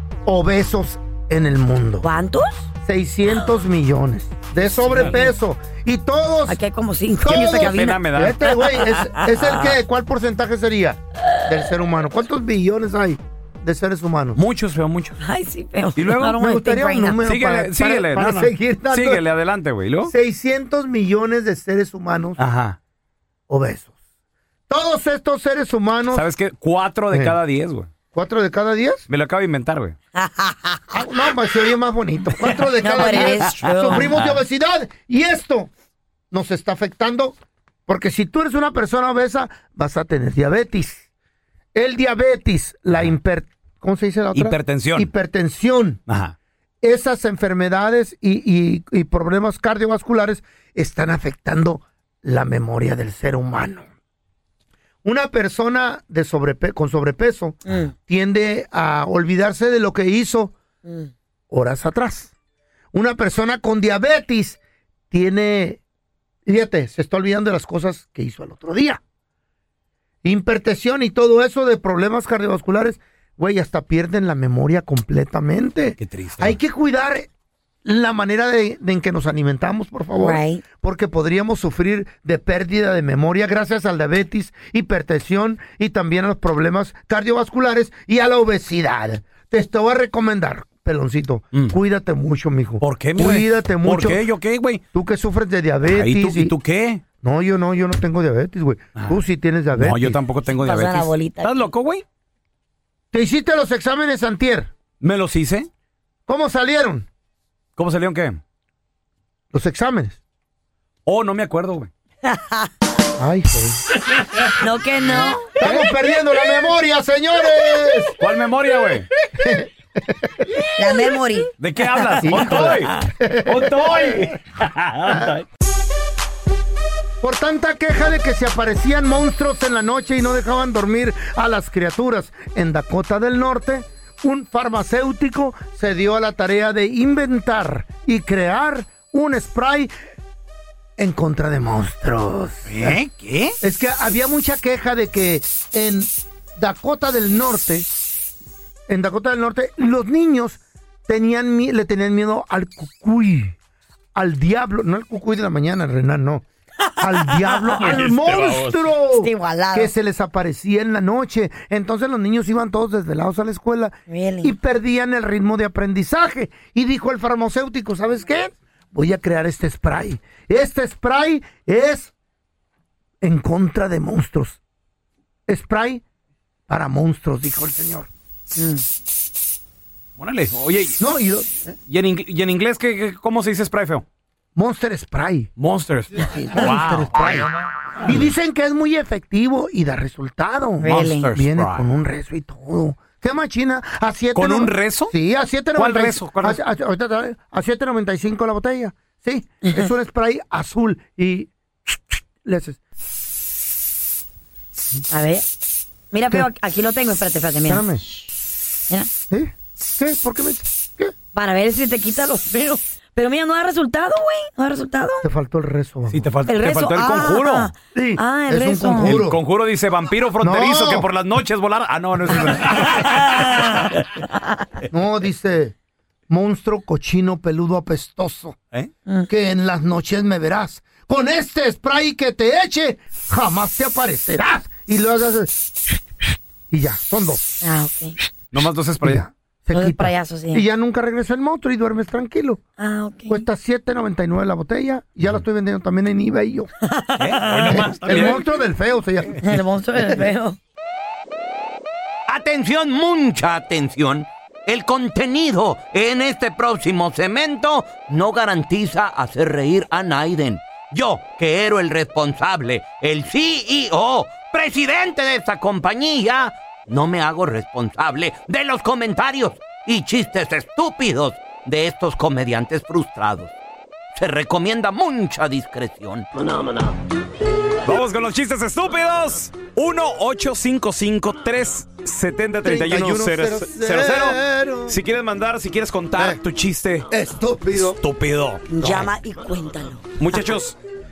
obesos en el mundo. ¿Cuántos? 600 millones de sobrepeso. Y todos... Aquí hay como cinco. en todos- esta Qué pena cabina. me da. Este, güey, es, es el que, ¿cuál porcentaje sería del ser humano? ¿Cuántos billones hay de seres humanos? Muchos, feo, muchos. Ay, sí, pero. Y luego I don't me wanna gustaría think un right now. número síguele, para- síguele. para- no, no. para seguir dando- Síguele, adelante, güey. ¿Y luego? 600 millones de seres humanos Ajá. obesos. Todos estos seres humanos, ¿Sabes qué? Cuatro de Eh. cada diez, güey. ¿cuatro de cada diez? Me lo acabo de inventar, güey. Ah, No, pues se oye más bonito. Cuatro de No, cada pero diez es true. sufrimos de obesidad y esto nos está afectando porque si tú eres una persona obesa vas a tener diabetes. El diabetes, la hiper... ¿Cómo se dice la otra? Hipertensión. Hipertensión. Ajá. esas enfermedades y, y- y problemas cardiovasculares están afectando la memoria del ser humano. Una persona de sobrepe- con sobrepeso tiende a olvidarse de lo que hizo horas atrás. Una persona con diabetes tiene, fíjate, se está olvidando de las cosas que hizo al otro día. Hipertensión y todo eso de problemas cardiovasculares, güey, hasta pierden la memoria completamente. Qué triste. Hay que cuidar la manera de, de en que nos alimentamos, por favor. Right. Porque podríamos sufrir de pérdida de memoria gracias al diabetes, hipertensión y también a los problemas cardiovasculares y a la obesidad. Te, te voy a recomendar, peloncito, cuídate mucho, mijo. Mm. ¿Por qué, mi güey? Cuídate mucho. ¿Por qué? ¿Yo qué, güey? Tú que sufres de Ah, diabetes. ¿Y tú, y- ¿Y tú qué? Ah. No, yo no, yo no tengo diabetes, güey. Tú sí tienes diabetes. No, yo tampoco tengo Pasa la diabetes. bolita. ¿Estás loco, güey? ¿Te hiciste los exámenes antier? ¿Me los hice? ¿Cómo salieron ¿Cómo salieron qué? los exámenes? Oh, no me acuerdo, güey. Ay, joder. No que no. Estamos perdiendo la memoria, señores. ¿Cuál memoria, güey? La memory. ¿De qué hablas? Sí, ¡Otoy! ¡Otoy! Por tanta queja de que se aparecían monstruos en la noche y no dejaban dormir a las criaturas en Dakota del Norte, un farmacéutico se dio a la tarea de inventar y crear un spray en contra de monstruos. ¿Eh? ¿Qué? Es que había mucha queja de que en Dakota del Norte, en Dakota del Norte, los niños tenían, mi- le tenían miedo al cucuy, al diablo, no al cucuy de la mañana, Renan, no. Al diablo, Este al monstruo Está Este igualado. que se les aparecía en la noche. Entonces los niños iban todos desvelados a la escuela Really? y perdían el ritmo de aprendizaje. Y dijo el farmacéutico, ¿sabes qué? Voy a crear este spray. Este spray es en contra de monstruos. Spray para monstruos, dijo el señor. Mm. Órale. Oye, No, y lo- ¿y en, ing- y en inglés qué, qué- cómo se dice spray feo? Monster Spray. Monsters. Monster Wow. Spray. Y dicen que es muy efectivo y da resultado. Monster Viene Spray. con un rezo y todo. ¿Qué machina? A siete ¿Con no- un rezo? Sí, a 7.95. ¿Cuál rezo? ¿Cuál A- rezo? A, ahorita te voy a- a 7.95 la botella. Sí, es un spray azul y le haces. A ver. Mira, pero aquí lo tengo. Espérate, espérate, mira. Espérame. Mira. ¿Sí? ¿Eh? ¿Qué? ¿Por qué me.? ¿Qué? Para ver si te quita los pelos. Pero mira, no da resultado, güey. No da resultado. Te faltó el rezo. Sí, te, fal- El te rezo. faltó el ah, conjuro. Ah, Sí, Ah, el es un rezo. conjuro. El conjuro dice vampiro fronterizo No. que por las noches volara. Ah, no, no es No, dice. Monstruo cochino peludo apestoso. ¿Eh? que en las noches me verás. Con este spray que te eche, jamás te aparecerás. Y luego haces. Y ya, son dos. Ah, ok. Nomás dos Y spray. ya, se Dos quita. sprayazos, sí. Y ya nunca regresa el monstruo y duermes tranquilo. Ah, ok. Cuesta $7.99 la botella. y Ya la estoy vendiendo también en eBay yo. ¿Eh? Hoy nomás. El monstruo del feo se llama. El monstruo del feo. Atención, mucha atención. El contenido en este próximo cemento no garantiza hacer reír a Naiden. Yo, que era el responsable, el CEO, presidente de esta compañía, no me hago responsable de los comentarios y chistes estúpidos de estos comediantes frustrados. Se recomienda mucha discreción. Vamos con los chistes estúpidos. 1-855-370-3100. Si quieres mandar, si quieres contar tu chiste Estúpido. estúpido. Llama y cuéntalo. Muchachos,